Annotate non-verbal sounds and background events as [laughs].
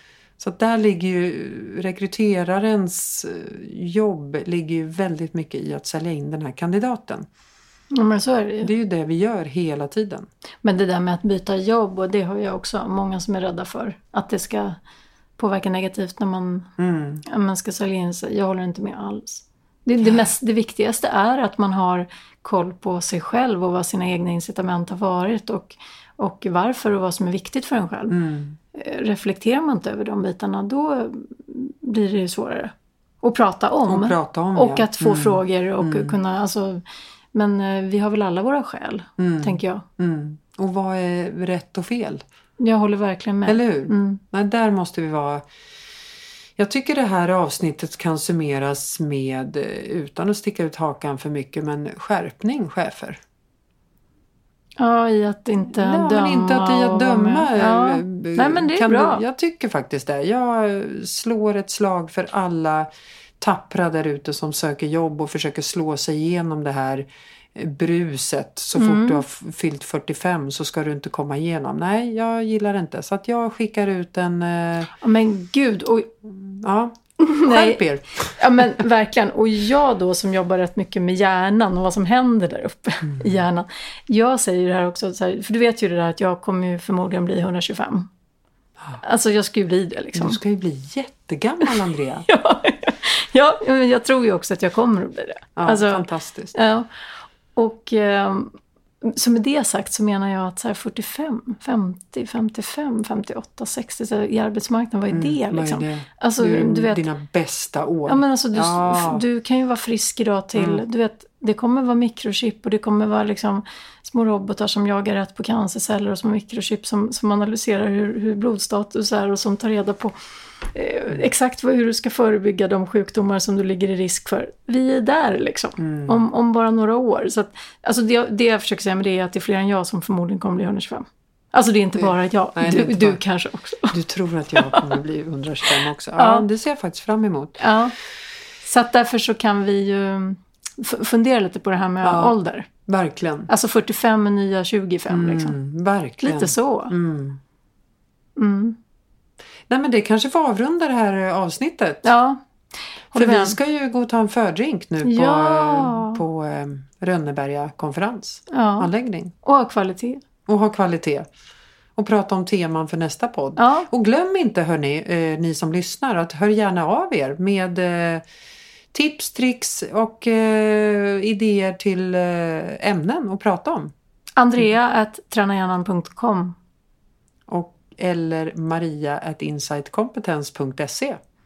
Så att där ligger ju rekryterarens eh, jobb ligger ju väldigt mycket i att sälja in den här kandidaten. Ja, men så är det ju. Det är ju det vi gör hela tiden. Men det där med att byta jobb, och det har jag också många som är rädda för. Att det ska påverka negativt när man, Mm. när man ska sälja in sig. Jag håller inte med alls. Det, det, mest, det viktigaste är att man har koll på sig själv och vad sina egna incitament har varit och, och varför och vad som är viktigt för en själv. Mm. Eh, Reflekterar man inte över de bitarna då blir det ju svårare att prata om. Och prata om och ja. att få Mm. frågor och Mm. kunna, alltså, men eh, vi har väl alla våra skäl, Mm. tänker jag. Mm. Och vad är rätt och fel? Jag håller verkligen med. Eller hur? Mm. Nej, där måste vi vara... Jag tycker det här avsnittet kan summeras med, eh, utan att sticka ut hakan för mycket, men skärpning chefer. Ja, i att inte Nej, döma. men inte att i att döma. med. Ja. eh, Nej, men det är bra. Du, jag tycker faktiskt det. Jag slår ett slag för alla tappra där ute som söker jobb och försöker slå sig igenom det här eh, bruset. Så Mm. fort du har fyllt 45 så ska du inte komma igenom. Nej, jag gillar inte. Så att jag skickar ut en... eh, Ja, Men gud, och, Ja, [laughs] nej, skärp er. [laughs] ja men verkligen. Och jag då som jobbar rätt mycket med hjärnan och vad som händer där uppe Mm. [laughs] i hjärnan. Jag säger det här också, så här, för du vet ju det där att jag kommer ju förmodligen bli 125. Alltså jag ska ju bli det liksom. Du ska ju bli jättegammal Andrea. Ja, ja, men jag tror ju också att jag kommer att bli det. Ja, Alltså, fantastiskt. Ja. Och, ehm, så med det sagt så menar jag att så här 45, 50, 55, 58, 60 så i arbetsmarknaden, vad är det? Mm, vad är liksom? det? Alltså, det är du vet, dina bästa år. Ja, men alltså, du, Ja. du kan ju vara frisk idag till, Mm. du vet, det kommer vara mikrochip och det kommer vara liksom små robotar som jagar rätt på cancerceller och små mikrochip som, som analyserar hur, hur blodstatus är och som tar reda på eh, exakt hur du ska förebygga de sjukdomar som du ligger i risk för. Vi är där liksom, Mm. om, om bara några år. Så att, alltså det, det jag försöker säga med det är att det är fler än jag som förmodligen kommer bli 125. Alltså det är inte bara jag, nej, du, du bara- kanske också. Du tror att jag kommer bli 125 också? [laughs] Ja, Ja. det ser jag faktiskt fram emot. Ja. Så att därför så kan vi ju fundera lite på det här med Ja. ålder. Verkligen. Alltså 45 är nya 25 liksom. Mm, verkligen. Lite så. Mm. Mm. Nej men det kanske får avrunda det här avsnittet. Ja. För vi ska ju gå och ta en fördrink nu på, Ja. på eh, Rönneberga konferens. Ja. Anläggning. Och ha kvalitet. Och ha kvalitet. Och prata om teman för nästa podd. Ja. Och glöm inte hörni, eh, ni som lyssnar, att hör gärna av er med eh, tips, tricks och eh, idéer till eh, ämnen att prata om. Andrea at tränahjärnan.com. Och, eller maria at insightcompetence.se.